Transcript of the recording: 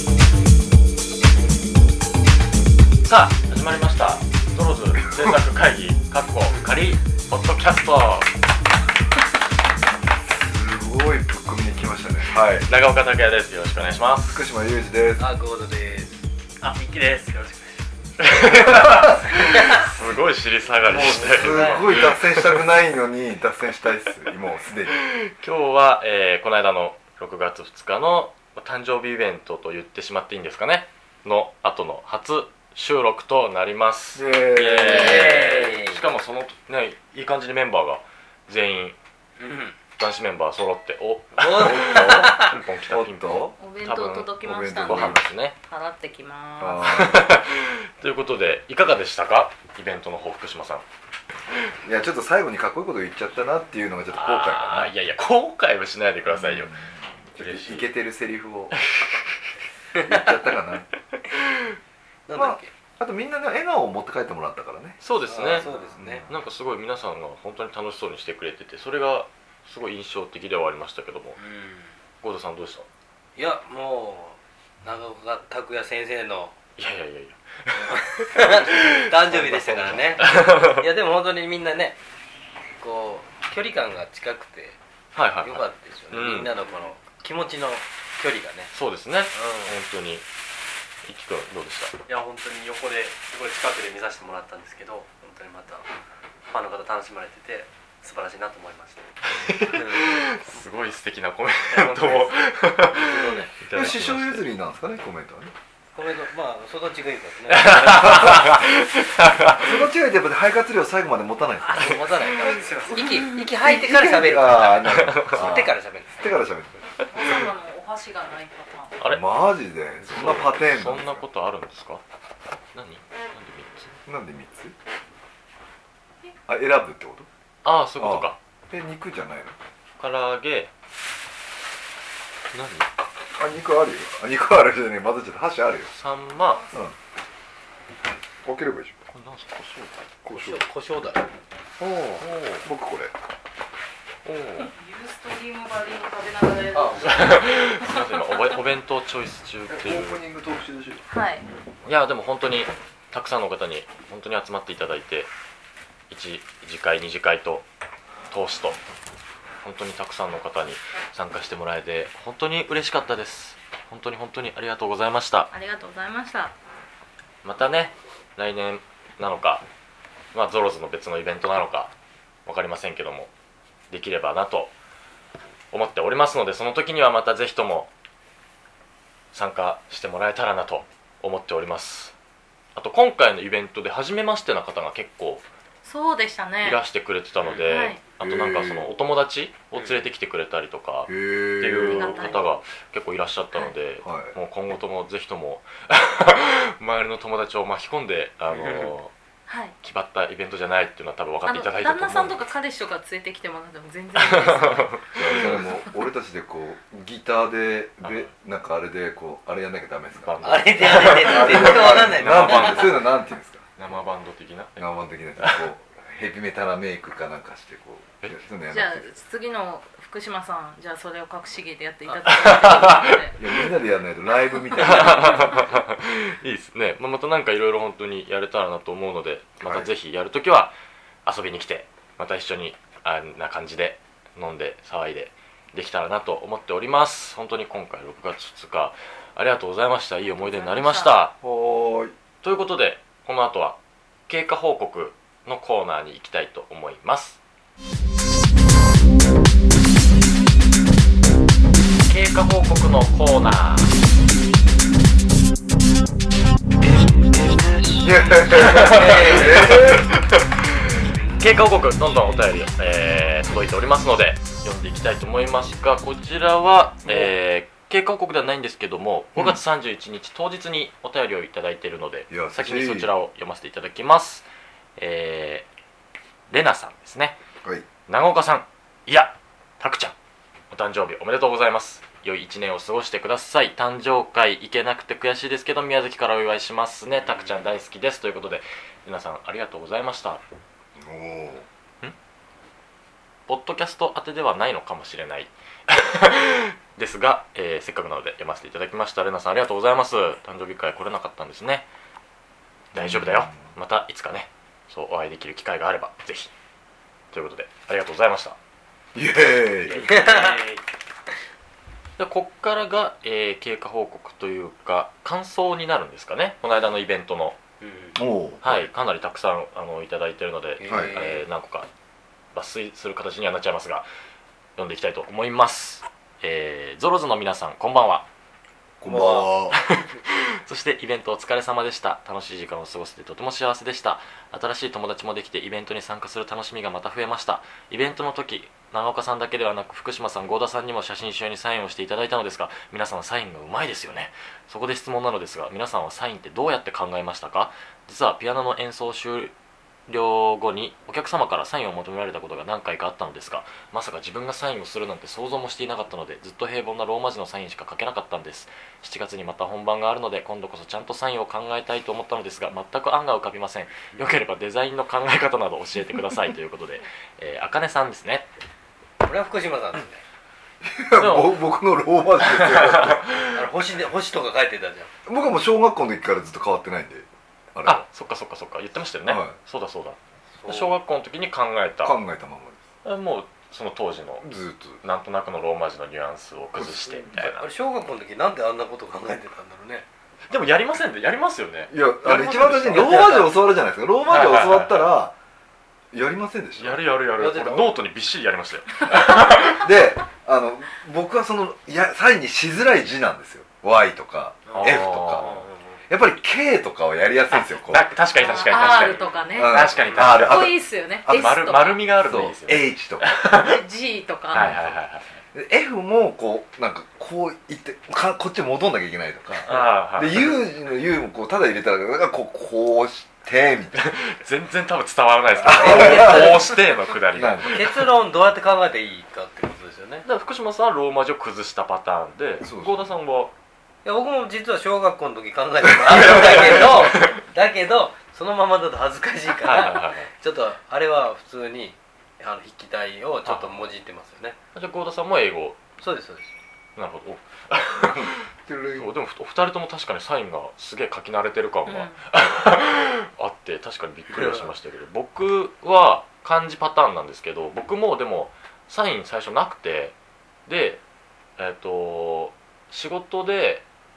さあ始まりましたドロズ制作会議カッコ仮ポッドキャストすごいぶっ込みに来ましたね。はい。長岡拓也ですよろしくお願いします福島雄二です。あ、ゴードです。あ、ミッキーです。よろしくすごい尻下がりしてすごい脱線したくないのに脱線したいっす。もうすでに。今日は、えーこの間の6月2日のまあ誕生日イベントと言ってしまっていいんですかねの後の初収録となりますイエーイイエーイしかもその、ね、いい感じにメンバーが全員男子メンバー揃っておピンポン来おったピンポと。お弁当届きましたンんでご飯ですね払ってきまあということでいかがでしたかイベントの方福島さんーいやちょっと最後にかっこいいこと言っちゃったなっていうのがちょっと後悔あかーいやいや後悔はしないでくださいよな。嬉しいいけてるセリフを言っちゃったかな。なんだっけ。あとみんなね笑顔を持って帰ってもらったからね。そうですあねそうですね。なんかすごい皆さんが本当に楽しそうにしてくれててそれがすごい印象的ではありましたけどもうん。郷田さんどうでしたいや、もう長岡拓也先生のいやいやいやいや誕生日でしたから ね。いや、でも本当にみんなね、こう距離感が近くてはいはい、良はかい、ったですようね。んみんなのこの気持ちの距離がね。そうですね本当に一輝くんどうで したいや、本当に横ですごい近くで見させてもらったんですけど、本当にまたファンの方楽しまれてて素晴らしいなと思いました。すごい素敵なコメントををそうね。これ師匠譲りなんですかねコメントはね。コメント、まあ育ちがいいから その違いでやっぱり肺活量最後まで持たないですね。ね。持たないから。息息吐いてから喋る。あーなるほど吸ってから喋る。吸ってから喋る。す。お父様のお箸がないパターン。あれマジでそんなパテーンそんなことあるんですか何なんで三つなんで3つあ選ぶってことああそういうことかえ肉じゃないの唐揚げ何あ肉あるよあ肉あるじゃねえまずちょっと箸あるよサンマうん分ければいいでしょこれなんすか胡椒こうし胡よ椒う胡椒だよ。おおおー僕これおーユーストリームバリーを食べながらやる。あ、すいません今おべお弁当チョイス中っていうニング特集でしょはい。いやでも本当にたくさんの方に本当に集まっていただいて1次会2次会と通すと本当にたくさんの方に参加してもらえて本当に嬉しかったです本当に本当にありがとうございましたありがとうございました。またね来年なのか、まあ、ゾロズの別のイベントなのか分かりませんけどもできればなと思っておりますのでその時にはまたぜひとも参加してもらえたらなと思っておりますあと今回のイベントで初めましてな方が結構そうでしたねい。らしてくれてたので、はいあとなんかそのお友達を連れてきてくれたりとかへっていえうありがたい方が結構いらっしゃったので、はいもう今後ともぜひとも 周りの友達を巻き込んであ のはい。決まったイベントじゃないっていうのは多分分かあっていのただいたと旦思う那さんとか彼氏とか連れてきてもらっても全然いいです。じゃあでも俺たちでこうギターでべなんかあれでこうあれやんなきゃダメですかバンあれであれで全然わかんないな。何番でそういうのなんて言うんですか生バンド的な 我慢できないこうヘビメタなメイクかなんかしてこうえそういうのやんじゃなあくて次の福島さん、じゃあそれを隠し芸でやっていただきたいと思うのでいやみんなでやらないとライブみたいないいですね、まあ、またなんかいろいろ本当にやれたらなと思うのでまたぜひやるときは遊びに来てまた一緒にあんな感じで飲んで騒いでできたらなと思っております本当に今回6月2日ありがとうございましたいい思い出になりましたおーいということでこの後は経過報告のコーナーに行きたいと思います経過報告のコーナーイエーイ経過報告どんどんお便り、えー届いておりますので読んでいきたいと思いますがこちらは、えー経過報告ではないんですけども5月31日当日にお便りをいただいているのでいや先にそちらを読ませていただきますえー、レナさんですねはい長岡さんいやたくちゃんお誕生日おめでとうございます良い一年を過ごしてください誕生会行けなくて悔しいですけど宮崎からお祝いしますねたくちゃん大好きですということで皆さんありがとうございましおたーポッドキャスト当てではないのかもしれない ですが、えーせっかくなので読ませていただきましたレナさんありがとうございます誕生日会来れなかったんですね大丈夫だよまたいつかねそうお会いできる機会があればぜひということでありがとうございましたイエーイでこっからが、えー経過報告というか感想になるんですかねこの間のイベントのおーはいかなりたくさんあのいただいてるので、はいえー何個か抜粋する形にはなっちゃいますが読んでいきたいと思います、えーゾロズの皆さんこんばんはこんばんは そしてイベントお疲れ様でした楽しい時間を過ごせてとても幸せでした新しい友達もできてイベントに参加する楽しみがまた増えましたイベントの時長岡さんだけではなく福島さん合田さんにも写真集にサインをしていただいたのですが皆さんサインがうまいですよねそこで質問なのですが皆さんはサインってどうやって考えましたか実はピアノの演奏終了後にお客様からサインを求められたことが何回かあったのですがまさか自分がサインをするなんて想像もしていなかったのでずっと平凡なローマ字のサインしか書けなかったんです7月にまた本番があるので今度こそちゃんとサインを考えたいと思ったのですが全く案が浮かびませんよければデザインの考え方など教えてください ということで、えー、あかねさんですねこれは福島さんですねでぼも 僕のローマ字ですよあの星で星とか書いてたじゃん 僕はもう小学校の時からずっと変わってないんであれあそっかそっかそっか言ってましたよね、はいそうだそうだそう小学校の時に考え考たえたままあもうその当時のですずーっとなんとなくのローマ字のニュアンスを崩してみたいなあれ小学校の時なんであんなこと考えてたんだろうねでもやりませんでやりますよねいやあれやりませ一番最んでした初にローマ字を教わるじゃないですかローマ字を教わったらやりませんでしたやるやるやるやって俺たノートにびっしりやりましたよであの僕はそのいやサインにしづらい字なんですよ Y とかあー F とかやっぱり K とかはやりやすいんですよこうな確かに確かに確かに R とかねうんか確かに確あかにるあっとこいいっすよねあと S 丸と丸かみがあるといいそうですよね H とか G とか、はいはいはいはいで F もこうなんかこういってかこっち戻んなきゃいけないとかああはでい U の U もこうただ入れたらなんかこうこうしてみたい全然多分伝わらないですけどこうしてのくだりながなん結論どうやって考えていいかってことですよねだから福島さんはローマ字を崩したパターンでそうそう郷田さん はいや僕も実は小学校の時考えてたん だけどだけどそのままだと恥ずかしいかはいはいらはいはいちょっとあれは普通にあの筆記体をちょっともじってますよねじゃあ郷田さんも英語そうですそうですなるほどでおでもふお二人とも確かにサインがすげえ書き慣れてる感があって確かにびっくりはしましたけど僕は漢字パターンなんですけど僕もでもサイン最初なくてでえっ、と仕事で